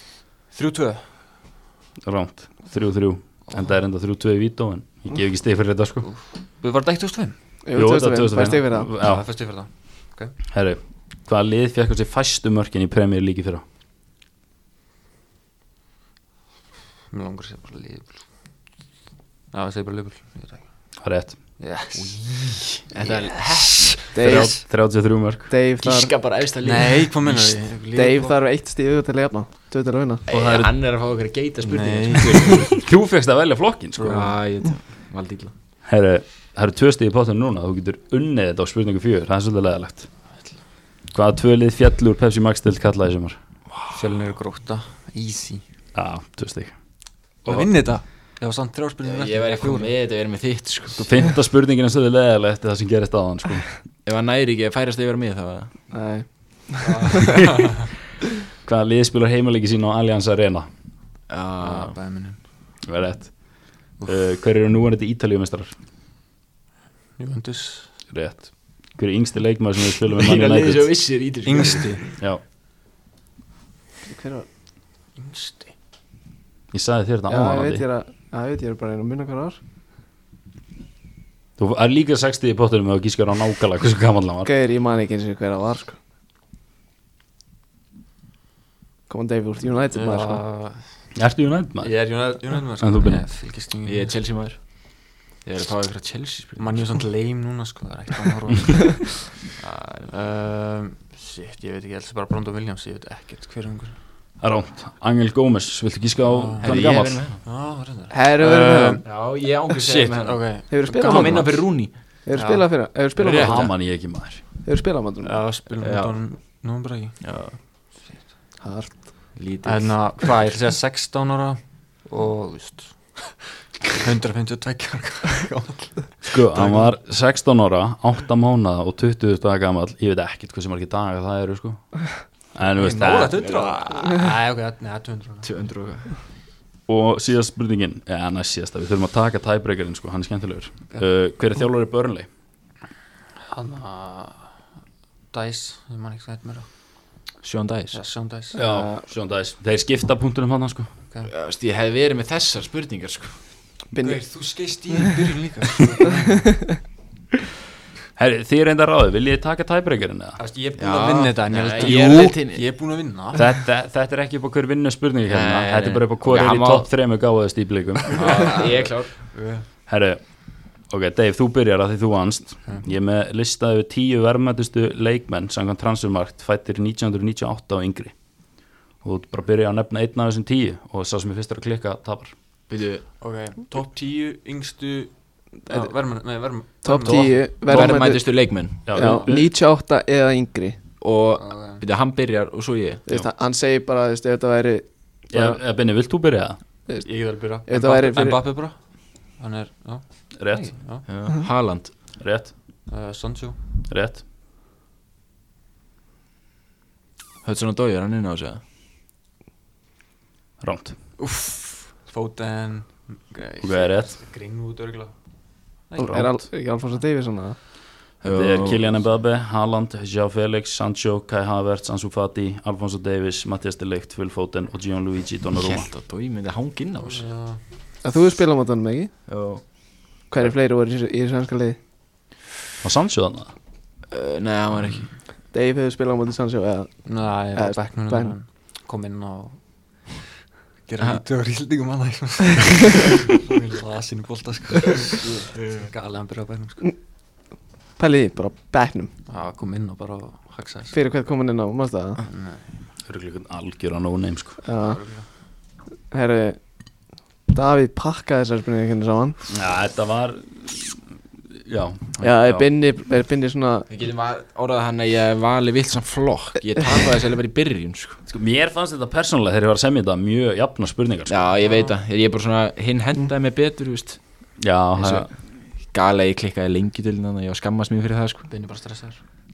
32 Ránt, 3-3 En það er enda 3-2 í vító en ég gef ekki stig fyrir þetta sko Við varum þetta ekki 2005 Jú, tvö stíð Fær stíð fyrir það Það Já, er fyrst yfir það herru Hvaða lið fekk á sig fæstu mörkin í Premier League í fyrra? Mér langar að segja bara lífbúl Já, það segja bara lífbúl Ég veit það ekki Það er rétt Yes Þetta er- Yes Dave, Þrjá- 33 mörk Dave þarf Gíska bara efst að líka Nei, hvað menna ég? Dave þarf eitt stíð til að jafna Tvö til að vinna og það eru- Hann er að fá okkur að geita spurningar sko. Nei. Þú fegst að velja flokkin sko Já, ég valdi illa Herru, það eru tvö stig í pottunum núna Þú getur unnið þetta á spurningu fjögur Það er svolítið leðalegt Hvaða tvö lið fjallur Pepsi Max til kallaði sem var? Fjölnir og gróta Easy Já, tvö stig Það vinni þetta Ég var samt þrjár spurningar Ég væri eitthvað með þetta, ég er með þitt sko. Þú finnst að spurningin er svolítið leðalegt Það sem gerist aðan sko Ef hann næri ekki að færast yfir mig þá var það Nei Hvaða lið spilar heimaleiki sín á Allianz Arena? Já, Bæminin Það er rétt uh, Hver eru núanandi Ítalíumestrar? Juventus Rétt Hver er yngsti leikmaður sem við spilum með Meina Man liðið svo United? vissir í þessu Yngsti Já, Hver var Yngsti ég sagði þér þetta Já, ég veit áhannandi ég er að Já, ég veit ég er bara að reyna að munna hver ár Þú er líka 60 í pottunum og gískar á nákala hversu gaman hann var Gauðir, ég man ekki eins og hver að var sko Kom að Dave úr United maður sko Ertu United maður? Ég er United United maður En þú, Binni? Ég fylgist Ég er Chelsea maður Ég er að fá ykkur að Chelsea spil Mann ég er samt leim núna sko Það er ekkert að horfa um, Shit, ég veit ekki Elsa bara Brandon Williams Ég veit ekkert hver ungur Það er Ránt, Angel Gómez, viltu gíska á Hefði hann ég gammal? verið með hann? Já, hvað er þetta? Herru, verður með hann Já, ég ángur segja Shit, með hann ok Hefur spilað á Eh, Um, Gaman minna mótunum? fyrir Rúni Hefur spilað fyrir Hefur spilað á Rétt, mótunum? hann ég ekki maður Hefur spilað á mótunum? Já, spilum Já. við honum Nú bara ekki Já, Hart lítið En að, Hérna, hvað, ég ætla að segja 16 ára Og, þú veist 152 ára Sko, hann var 16 ára, 8 mánuða og 20 daga gammal Ég veit ekkert hversu margir daga það eru sko En þú veist Nála það 200 ára Nei, ok, neða 200 ára 200 og eitthvað. Og síðast spurningin, eða næst síðasta, við þurfum að taka tæbreykarinn sko, hann er skemmtilegur uh, Hver er þjálfur í Börnley? Hann að Ah, Dice, ég man ekki hvað þetta meira Sean Dice Já, Sean Dice Já, Sjón Dæs Uh, Þeir skipta punktunum hann sko Já, veist, Ég hef verið með þessar spurningar sko Binni Þú skeist í einn byrjun líka sko. Herri, þið er enda ráðið, viljið þið taka tæbreykarinn eða? Ég er búinn að vinna þetta en Já, held að- ég er Jú, leitt inn. Ég er búinn að vinna Þetta, þetta er ekki upp á hver vinnu spurningi hérna, Nei, þetta nei. er bara upp á hver Ok, er hann í má- topp 3 gáðast í blikum Ég er klár Herru, ok, Dave, þú byrjar að því þú vannst Ég er með listaði við tíu verðmættustu leikmenn samkvæmt transfermarkt fættir 1998 og yngri og þú ert bara að byrja að nefna einn af þessum tíu og sá sem ég fyrst er að klikka tapar Byrju, Ok, top 10 yngstu Verman, nei, verman Top 10 Verðmættist verðmættistu leikmenn Já, Já, 98 eða yngri Og, byrju, hann byrjar og svo ég Þú veist, hann- Hann segir bara, þú veist, ef þetta væri Ég, ég Benni, Eh, vilt þú byrja það? Ég get alveg byrja Ef þetta væri fyrir- Mbappe bara Hann er, já Rétt, Já, Haaland rétt, uh, Sancho rétt Hudson og Dói, er hann inn á þessu eða? Rámt, Uff Foden okay. ok, rétt Greenwood örgla Er al- ekki Alfonso Davies svona Þetta er Jú. Kylian Mbappe, Haaland, Joao Felix, Sancho, Kai Havertz, Ansu Fati, Alfonso Davies, Mattias de Ligt, Phil Foden og Gianluigi Ég Donnarumma held að Dói myndi hang inn á þessu Já Að þú hefur spilað á mótunum, ekki? Jú. Hverju fleiri voru í þessu- í þessu svenska liði? Og Sancho þannig Uh, Nei, hann var ekki Dave hefur spilað á móti Sancho eða Nei, ég Eh, var backnum back- back. Kom inn og Ah. Gerða lítið á rýldingum hann Lasin í bolta sko Galið hann byrja á backnum sko Pæliði, bara backnum Já, kom inn og bara sko. haksa þessu Fyrir hvert komin inn á, mást það? Örgleikur algjör á no name sko Ah. Já Herru Davíð pakkaði þessar spurningu hérna saman Já, þetta var já, Já, er binni, er binni svona Við getum að orðað hann að ég vali vilt samt flokk Ég tapaði þess að bara í byrjun sko. Sko, mér fannst þetta persónulega þegar ég var að semja þetta mjög jafna spurningar sko. Já, ég veit það, ég er bara svona hinn hendaði mig betur, þú veist Já, já Eins og- Gala, ég klikkaði lengi til hann Ég var skammast mér fyrir það, sko Benni bara stressaður